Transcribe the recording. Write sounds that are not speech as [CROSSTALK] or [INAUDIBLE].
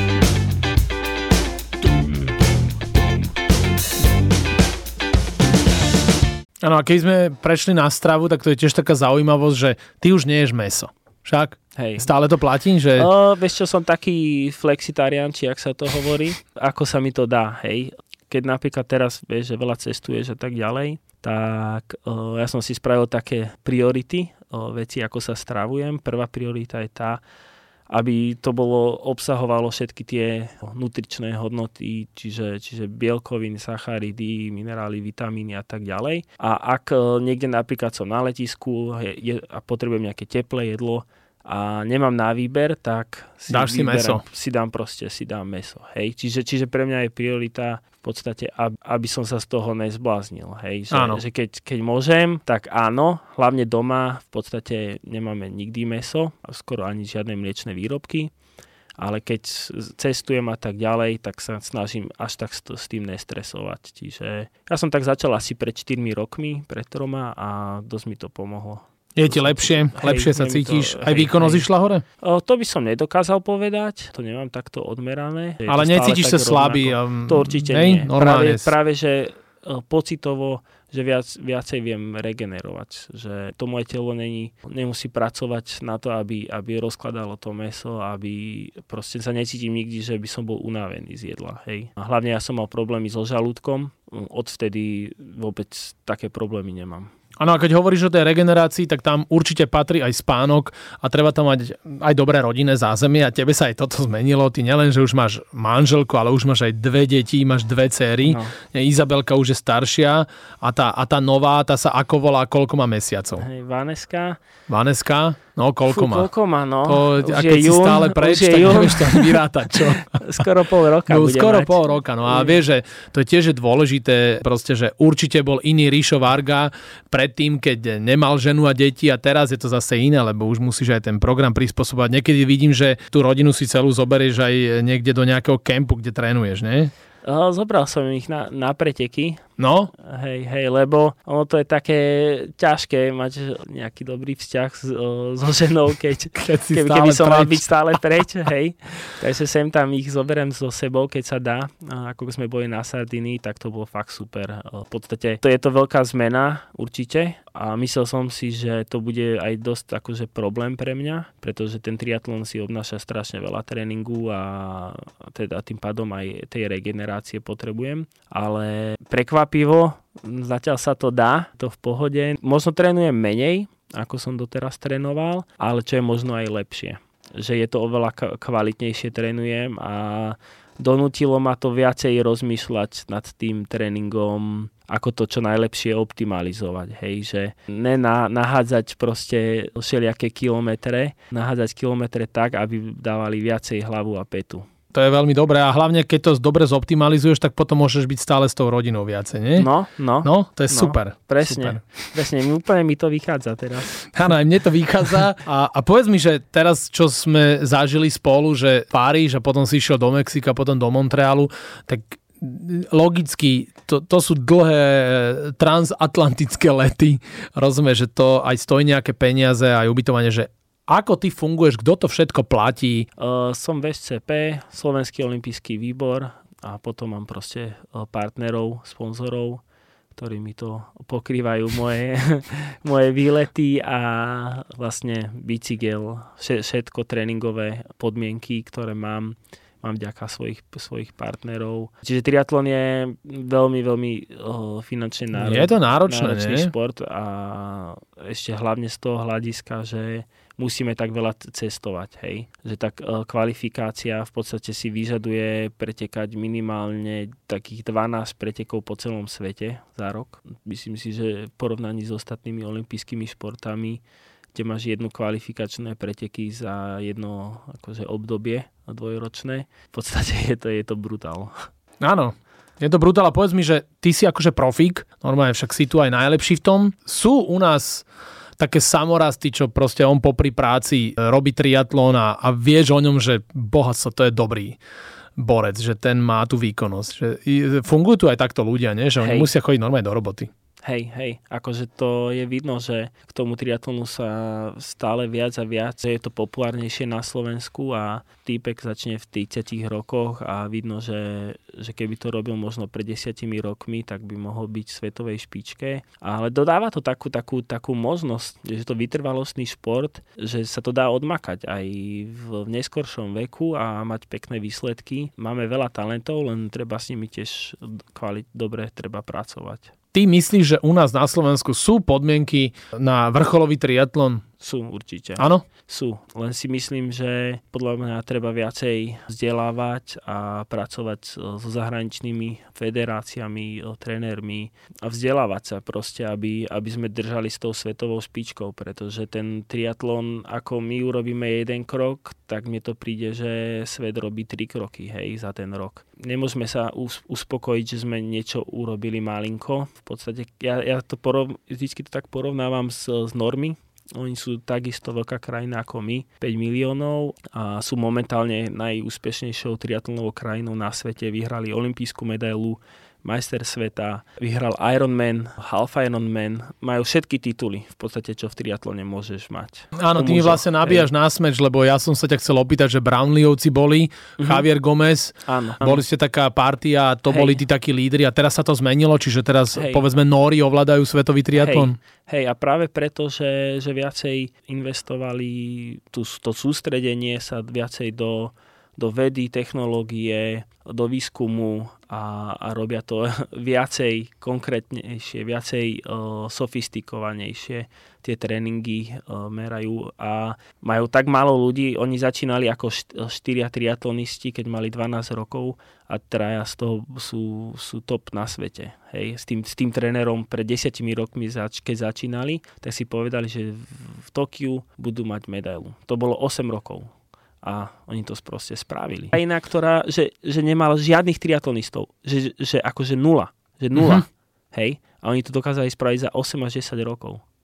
Áno, a keď sme prešli na stravu, tak to je tiež taká zaujímavosť, že ty už nie ješ meso. Však? Hej. Stále to platí? Že... O, vieš čo, som taký flexitarian, či ak sa to hovorí, ako sa mi to dá, hej. Keď napríklad teraz, vieš, že veľa cestuješ a tak ďalej, tak ja som si spravil také priority, veci, ako sa stravujem. Prvá priorita je tá, aby to bolo, obsahovalo všetky tie nutričné hodnoty, čiže, čiže bielkoviny, sacharidy, minerály, vitamíny a tak ďalej. A ak niekde napríklad som na letisku a potrebujem nejaké teplé jedlo, a nemám na výber, tak si, Dáš si meso. si dám proste, si dám meso. Hej. Čiže, čiže pre mňa je priorita v podstate, aby som sa z toho nezbláznil. Hej. Že, áno. že keď, keď môžem, tak áno, hlavne doma v podstate nemáme nikdy meso, skoro ani žiadne mliečne výrobky, ale keď cestujem a tak ďalej, tak sa snažím až tak s tým nestresovať. Čiže ja som tak začal asi pred 4 rokmi, pred troma a dosť mi to pomohlo. Je ti lepšie? Hej, lepšie sa cítiš? To, Aj výkonnosť išla hore? O, to by som nedokázal povedať. To nemám takto odmerané. Ale necítiš sa slabý? Um, to určite hej, nie. Práve, práve, že pocitovo že viac, viacej viem regenerovať. Že to moje telo není, nemusí pracovať na to, aby, aby rozkladalo to meso, aby proste sa necítim nikdy, že by som bol unavený z jedla. Hej. A hlavne ja som mal problémy so žalúdkom, odvtedy vôbec také problémy nemám. Áno, a keď hovoríš o tej regenerácii, tak tam určite patrí aj spánok a treba tam mať aj dobré rodinné zázemie a tebe sa aj toto zmenilo. Ty nielen, že už máš manželku, ale už máš aj dve deti, máš dve céry. No. Izabelka už je staršia a tá, a tá nová, tá sa ako volá, koľko má mesiacov? Hej, Vaneska. Vaneska? No, koľko Fú, má? Koľko má, no. To, a keď si jún, stále preč, tak jún. nevieš ani vyrátať, čo? [LAUGHS] skoro pol roka no, bude skoro mať. pol roka, no a vieš, že to je tiež dôležité, proste, že určite bol iný Ríšo Varga predtým, keď nemal ženu a deti a teraz je to zase iné, lebo už musíš aj ten program prispôsobovať. Niekedy vidím, že tú rodinu si celú zoberieš aj niekde do nejakého kempu, kde trénuješ, ne? Zobral som ich na, na preteky, No? Hej, hej, lebo ono to je také ťažké mať nejaký dobrý vzťah s, o, so ženou, keď, [LAUGHS] keď keby, keby som preč. mal byť stále preč, [LAUGHS] hej. Takže sem tam ich zoberiem so sebou, keď sa dá. A ako sme boli na Sardinii, tak to bolo fakt super. V podstate to je to veľká zmena, určite. A myslel som si, že to bude aj dosť akože problém pre mňa, pretože ten triatlon si obnáša strašne veľa tréningu a teda tým pádom aj tej regenerácie potrebujem. Ale prekvap prekvapivo, zatiaľ sa to dá, to v pohode. Možno trénujem menej, ako som doteraz trénoval, ale čo je možno aj lepšie. Že je to oveľa kvalitnejšie trénujem a donútilo ma to viacej rozmýšľať nad tým tréningom, ako to čo najlepšie optimalizovať. Hej, že nena, nahádzať proste všelijaké kilometre, nahádzať kilometre tak, aby dávali viacej hlavu a petu. To je veľmi dobré a hlavne keď to dobre zoptimalizuješ, tak potom môžeš byť stále s tou rodinou viacej, nie? No, no. No, to je no, super. Presne, super. presne, úplne mi to vychádza teraz. Áno, aj mne to vychádza a, a povedz mi, že teraz, čo sme zažili spolu, že Páriž a potom si išiel do Mexika, potom do Montrealu, tak logicky, to, to sú dlhé transatlantické lety. Rozumieš, že to aj stojí nejaké peniaze, aj ubytovanie, že ako ty funguješ? Kto to všetko platí? Uh, som v SCP, Slovenský olimpijský výbor a potom mám proste partnerov, sponzorov, ktorí mi to pokrývajú moje, [LAUGHS] moje výlety a vlastne bicykel, všetko tréningové podmienky, ktoré mám mám vďaka svojich, svojich partnerov. Čiže triatlon je veľmi, veľmi oh, finančne náročný, je to náročné, náročný šport a ešte hlavne z toho hľadiska, že musíme tak veľa cestovať, hej. Že tak e, kvalifikácia v podstate si vyžaduje pretekať minimálne takých 12 pretekov po celom svete za rok. Myslím si, že v porovnaní s ostatnými olympijskými športami kde máš jednu kvalifikačné preteky za jedno akože obdobie dvojročné. V podstate je to, je to brutál. Áno, je to brutál a povedz mi, že ty si akože profík, normálne však si tu aj najlepší v tom. Sú u nás také samorasty, čo proste on popri práci e, robí triatlón a, a vieš o ňom, že bohatstvo to je dobrý borec, že ten má tú výkonnosť. Že fungujú tu aj takto ľudia, nie? že oni Hej. musia chodiť normálne do roboty. Hej, hej, akože to je vidno, že k tomu triatlonu sa stále viac a viac je to populárnejšie na Slovensku a týpek začne v 30 rokoch a vidno, že, že keby to robil možno pred desiatimi rokmi, tak by mohol byť v svetovej špičke. Ale dodáva to takú, takú, takú možnosť, že to vytrvalostný šport, že sa to dá odmakať aj v neskoršom veku a mať pekné výsledky. Máme veľa talentov, len treba s nimi tiež kvalit, dobre treba pracovať. Ty myslíš, že u nás na Slovensku sú podmienky na vrcholový triatlon? Sú určite. Áno? Sú. Len si myslím, že podľa mňa treba viacej vzdelávať a pracovať so zahraničnými federáciami, trénermi a vzdelávať sa proste, aby, aby sme držali s tou svetovou špičkou, pretože ten triatlon, ako my urobíme jeden krok, tak mne to príde, že svet robí tri kroky, hej, za ten rok. Nemôžeme sa uspokojiť, že sme niečo urobili malinko. V podstate ja, ja to porov, vždycky to tak porovnávam s, s normy, oni sú takisto veľká krajina ako my, 5 miliónov a sú momentálne najúspešnejšou triatlonovou krajinou na svete. Vyhrali olimpijskú medailu majster sveta, vyhral Ironman, Half Ironman, majú všetky tituly v podstate, čo v triatlone môžeš mať. Áno, ty mi vlastne nabíjaš na smeč, lebo ja som sa ťa chcel opýtať, že Brownleeovci boli, mm-hmm. Javier Gomez, áno, áno. boli ste taká partia, to Hej. boli tí takí lídry a teraz sa to zmenilo, čiže teraz Hej. povedzme Nóri ovládajú svetový triatlon. Hej. Hej, a práve preto, že, že viacej investovali tú, to sústredenie sa viacej do do vedy, technológie, do výskumu a, a robia to [LAUGHS] viacej konkrétnejšie, viacej uh, sofistikovanejšie. Tie tréningy uh, merajú a majú tak málo ľudí. Oni začínali ako štyria triatlonisti, keď mali 12 rokov a traja z toho sú, sú top na svete. Hej. S, tým, s tým trénerom pred desiatimi rokmi, zač, keď začínali, tak si povedali, že v Tokiu budú mať medailu. To bolo 8 rokov a oni to proste spravili. Krajina, ktorá, že, že nemal žiadnych triatlonistov, že, že akože nula, že nula, mm-hmm. hej, a oni to dokázali spraviť za 8 až 10 rokov.